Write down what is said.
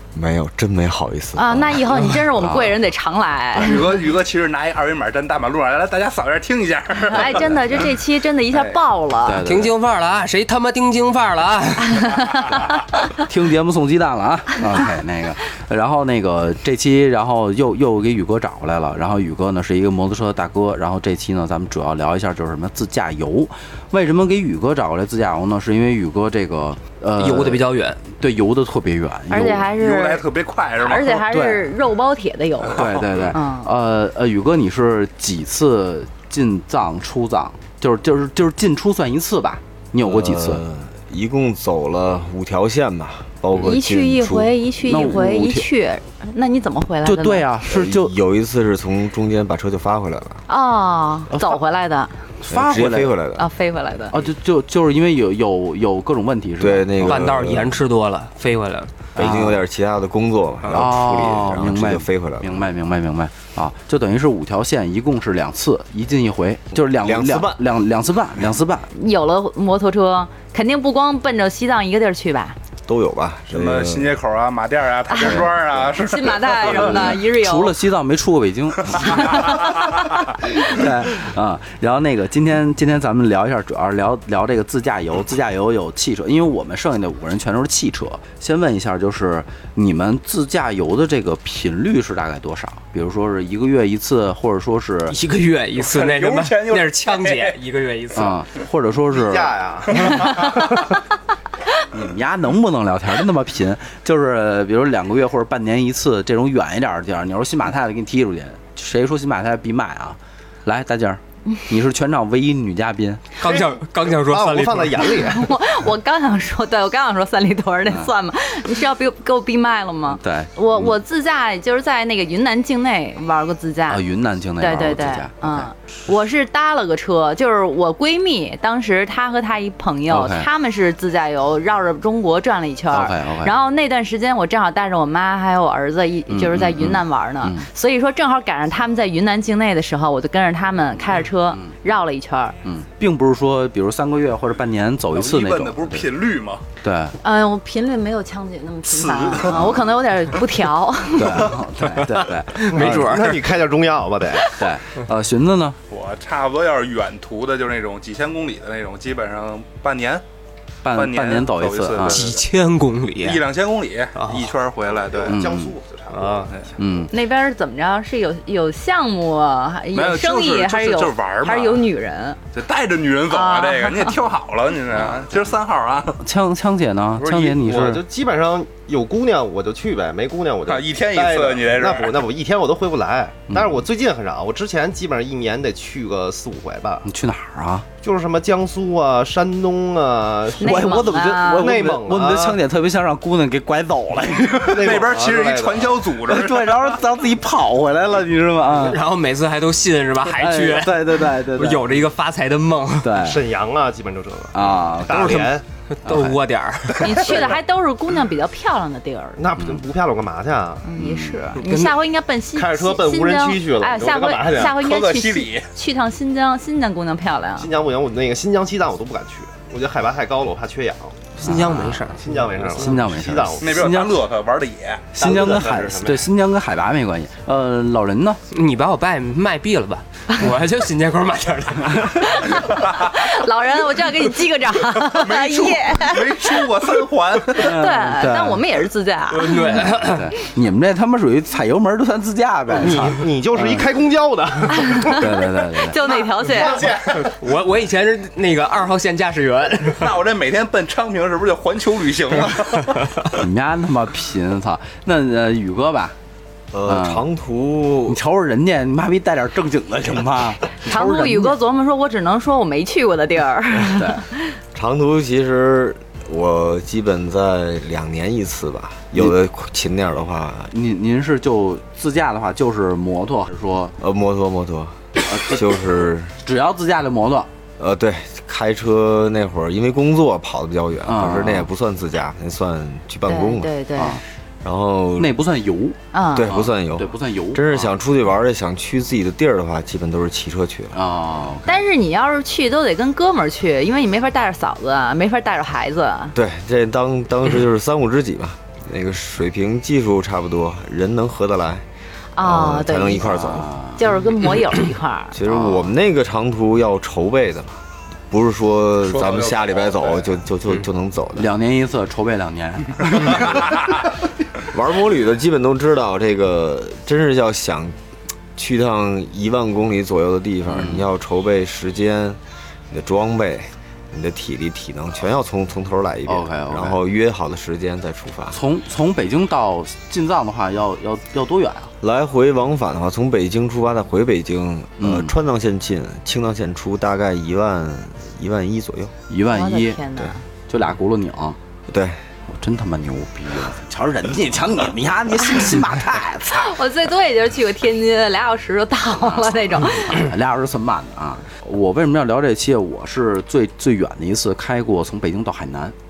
没有，真没好意思啊？那以后你真是我们贵人，得常来。宇哥，宇哥其实拿一二维码站大马路上，来，大家扫一下听一下。 哎，真的，就这期真的一下爆对了。对对听京范儿了啊！谁他妈听京范儿了啊？听节目送鸡蛋了啊！OK，那个，然后那个这期，然后又又给宇哥找过来了。然后宇哥呢是一个摩托车的大哥。然后这期呢，咱们主要聊一下就是什么自驾游。为什么给宇哥找过来自驾游呢？是因为宇哥这个 呃游的比较远，对游的特别远，而且还游是的还特别快是吗？而且还对是肉包铁的油。游对对对，嗯呃呃，宇哥你是几次进藏出藏？就是就是就是进出算一次吧？你有过几次？呃一共走了五条线吧，包括一去一进出回，。一去那一回，五一天去，那你怎么回来的就呢？对啊，呃是就有一次是从中间把车就发回来了，哦，走回来的发直回接来飞回来的。啊，飞回来的。啊，就就就是因为有有有各种问题是吧？对，那个半道盐吃多了，飞回来了。北京有点其他的工作嘛，然后处哦理，然后明直白接飞回来了。明白，明白，明白啊！就等于是五条线，一共是两次，一进一回，就是两两次半两两次半，两次半。有了摩托车，肯定不光奔着西藏一个地儿去吧？都有吧？什么新新街口啊、马甸啊、塔家庄啊，是新马泰什么的，一日游。除了西藏，没出过北 京。对啊，然后那个今天今天咱们聊一下，主要是聊聊这个自驾游。自驾游有汽车，因为我们剩下的五个人全都是汽车。先问一下，就是你们自驾游的这个频率是大概多少？比如说是一个月一次，或者说是 一个月 一次，那什么油钱，又那是枪 姐，一个月一次。啊、或者说是价呀，你们家能不能聊天？那么贫，就是比如两个月或者半年一次这种远一点的地儿，你说新马泰的给你踢出去，谁说新马泰必卖啊？来，大静 儿，你是全场唯一女嘉宾，刚 想刚想说三不里放在屯，眼里。我 我刚想说，对我刚想说三里屯儿那算吗？你是要逼给我逼麦了吗？嗯对嗯我我自驾就是在那个云南境内玩过自驾啊，，云南境内对玩对我对自驾，，嗯，我是搭了个车，就是我闺蜜，当时她和她一朋友 OK 他们是自驾游，绕着中国转了一圈儿。 OK，OK 然后那段时间我正好带着我妈还有我儿子一嗯就是在云南玩呢，嗯嗯嗯所以说正好赶上他们在云南境内的时候，我就跟着他们开着车绕了一圈儿。嗯，并不是说比如三个月或者半年走一次你那问的不种是，频率吗？对嗯，我频率没有枪姐那么频繁啊， 啊我可能有点不调。 对对对对没准啊儿。那你开下中药吧得。对，呃，寻子呢？我差不多要是远途的，就是那种几千公里的那种，基本上半年半半年走一走一次啊，对几千公里一啊两千公里哦一圈回来，对，嗯江苏就差不多啊。对嗯，那边儿怎么着？是有有项目啊，还没有生就意，是还是就有是就是玩儿嘛还是有女人？就带着女人走啊，啊这个你也挑好了，你这今儿三号啊，枪枪姐呢？不是枪姐你我就是基本上有姑娘我就去呗，没姑娘我就啊一天一次待着你哎这是那不那不一天我都回不来。嗯但是我最近很少，我之前基本上一年得去个四五回吧，你去哪儿啊？就是什么江苏啊、山东啊，内蒙我我怎么觉啊得我内蒙啊我怎么觉得枪姐特别像让姑娘给拐走了？那那边其实一传销组织， 对，然后咱自己跑回来了，你知道吗？ 啊，然后每次还都信是 吧？还去哎，对对对对我对，有着一个发财的梦，对沈阳啊，基本就这个。啊，大连都是窝点儿。你去的还都是姑娘比较漂亮的地儿。那嗯不不漂亮干嘛去啊？嗯，也是。跟你下回应该奔新，开着车奔新无人疆区去了哎，你下说回这干嘛去啊下回应可该可去西新里去趟新疆，新疆姑娘漂亮。新疆不行，我那个新疆、西藏我都不敢去，我觉得海拔太高了，我怕缺氧。新疆没事儿，新疆没事儿吧，嗯新疆没事儿西藏 我那边有大乐呵玩的野，新疆跟海大陆的是什么呀对新疆跟海拔没关系。呃，老人呢？你把我爸卖毙了 吧？我就新街口马甸 儿。老人，我就要给你击个掌。没出耶！ 没出过三 环，嗯对，但我们也是自驾。嗯对，对你们这他妈属于踩油门就算自驾呗。操你你就是一开公交的，嗯对对对对对，就那条线，我我以前是那个二号线驾驶员。那我这每天奔昌平是不是就环球旅行了？你们家他妈贫，操！那呃宇哥吧，嗯呃，长途你瞅瞅人家，你妈逼带点正经的行吗？你瞅瞅长途人宇哥家，琢磨说，我只能说我没去过的地儿。对，长途其实我基本在两年一次吧，有的勤点儿的话，您您是就自驾的话，就是摩托，还是说呃，摩托摩啊托，就是只要自驾的摩托，呃，对，开车那会儿因为工作跑的比较远，啊可是那也不算自驾，那算去办公嘛。对对对，啊然后那不算游，嗯，对啊不算游对，不算游。真是想出去玩儿的，想去自己的地儿的话，基本都是骑车去了。啊，但是你要是去，都得跟哥们儿去，因为你没法带着嫂子，啊没法带着孩子。啊对，这当当时就是三五知己吧，那个水平技术差不多，人能合得来，哦呃对才能一块儿走。。啊就是跟摩友一块儿其实我们那个长途要筹备的嘛，不是说咱们下礼拜走说走就就就嗯就能走的。两年一次，筹备两年。玩摩旅的基本都知道，这个真是要想去趟一万公里左右的地嗯方，你要筹备时间、你的装备、你的体力、体能，全要从从头来一遍。 OK，OK 然后约好的时间再出发。从 从北京到进藏的话，要要要多远啊？来回往返的话，从北京出发再回北京，呃嗯，川藏线进，青藏线出，大概一万一万一左右。一我嗯万的一，天哪！就俩轱辘拧，对，我真他妈牛逼！啊瞧人家，瞧你，你看你新新马泰，操！我最多也就是去过天津，俩小时就到了那种。俩小时算慢的啊！我为什么要聊这期？我是最最远的一次开过从北京到海南，